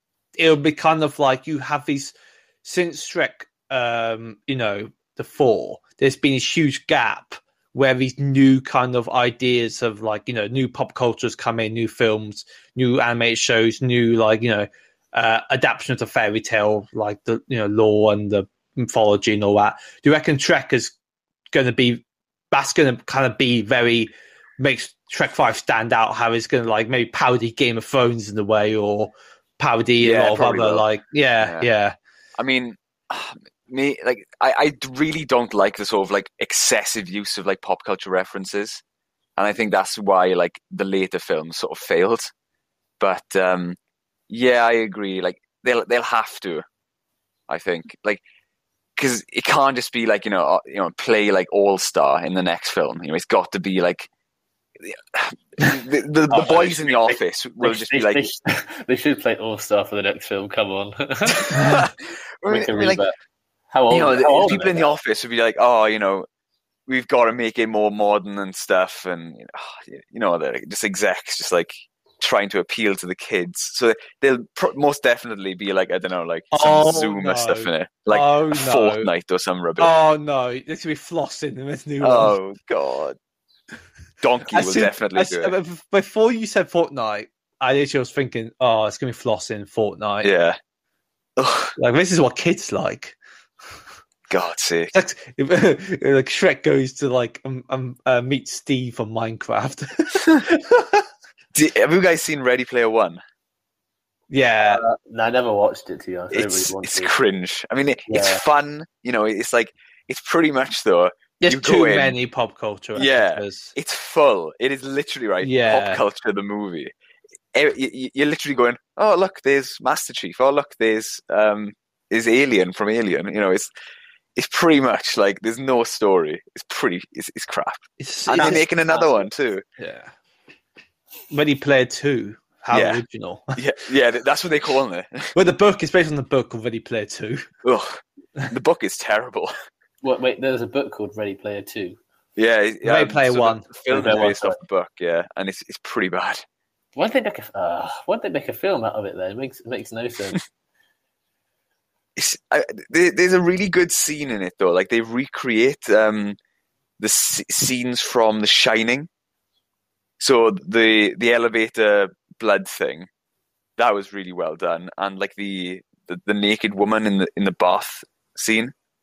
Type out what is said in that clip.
it'll be kind of like you have these since Shrek um you know the four. There's been a huge gap where these new kind of ideas of like you know new pop cultures come in, new films, new animated shows, new like you know uh, adaptations of fairy tale like the you know lore and the mythology and all that. Do you reckon Shrek is going to be that's going to kind of be very makes Shrek Five stand out. How it's going to like maybe parody Game of Thrones in a way, or parody a Yeah, lot of other probably will. like yeah, Yeah. yeah, I mean, me like I, I really don't like the sort of like excessive use of like pop culture references, and I think that's why like the later films sort of failed. But um, yeah, I agree. Like they'll they'll have to, I think, like because it can't just be like you know uh, you know play like All Star in the next film. You know, it's got to be like. The, the, the Oh, boys in the they- office will They- just they- be like, they, sh- they should play All Star for the next film. Come on, Like, Make a reboot. how old? you know, how the, old people are in they the office would be like, "Oh, you know, we've got to make it more modern and stuff," and you know, "Oh, you know, they're just execs just like trying to appeal to the kids. So they'll pro- most definitely be like, I don't know, like some Oh, Zoom no. or stuff in it, like oh no, Fortnite or some rubbish. Oh, oh no, this could be flossing in this new one. god, Donkey As will soon- Oh, definitely as- do it. b- Before you said Fortnite, I literally was thinking, oh, it's gonna be flossing Fortnite. yeah. Oh Like this is what kids like. God's sake. That's, like Shrek goes to like um, um, uh, meet Steve on Minecraft. Do, have you guys seen Ready Player One? yeah, Uh, no, I never watched it. To be honest, I don't It's really want it's to. cringe. I mean, it, it's Yeah. fun. You know, it's like it's pretty much though. there's you go too in- many pop culture. Yeah. references. it's full. It is literally right. Yeah. Pop culture, the movie. E- y- y- You're literally going, oh look, there's Master Chief. Oh look, there's um, is Alien from Alien. You know, it's it's pretty much like there's no story. It's pretty. It's, it's crap. It's, And it's- they're making another one too. yeah. Ready Player Two. How Yeah. original. Yeah, yeah. th- That's what they call it. well, the book is based on the book of Ready Player Two. Ugh. The book is terrible. Wait, wait, there's a book called Ready Player Two. Yeah, it- Ready um, Player so the- One. The film Ready is Player based One, off the book, yeah, and it's it's pretty bad. Why did they make a uh, Why did they make a film out of it? Then it makes it makes no sense. it's, I, there, there's a really good scene in it though. Like they recreate um, the s- scenes from The Shining. So the the elevator blood thing, that was really well done, and like the the, the naked woman in the in the bath scene.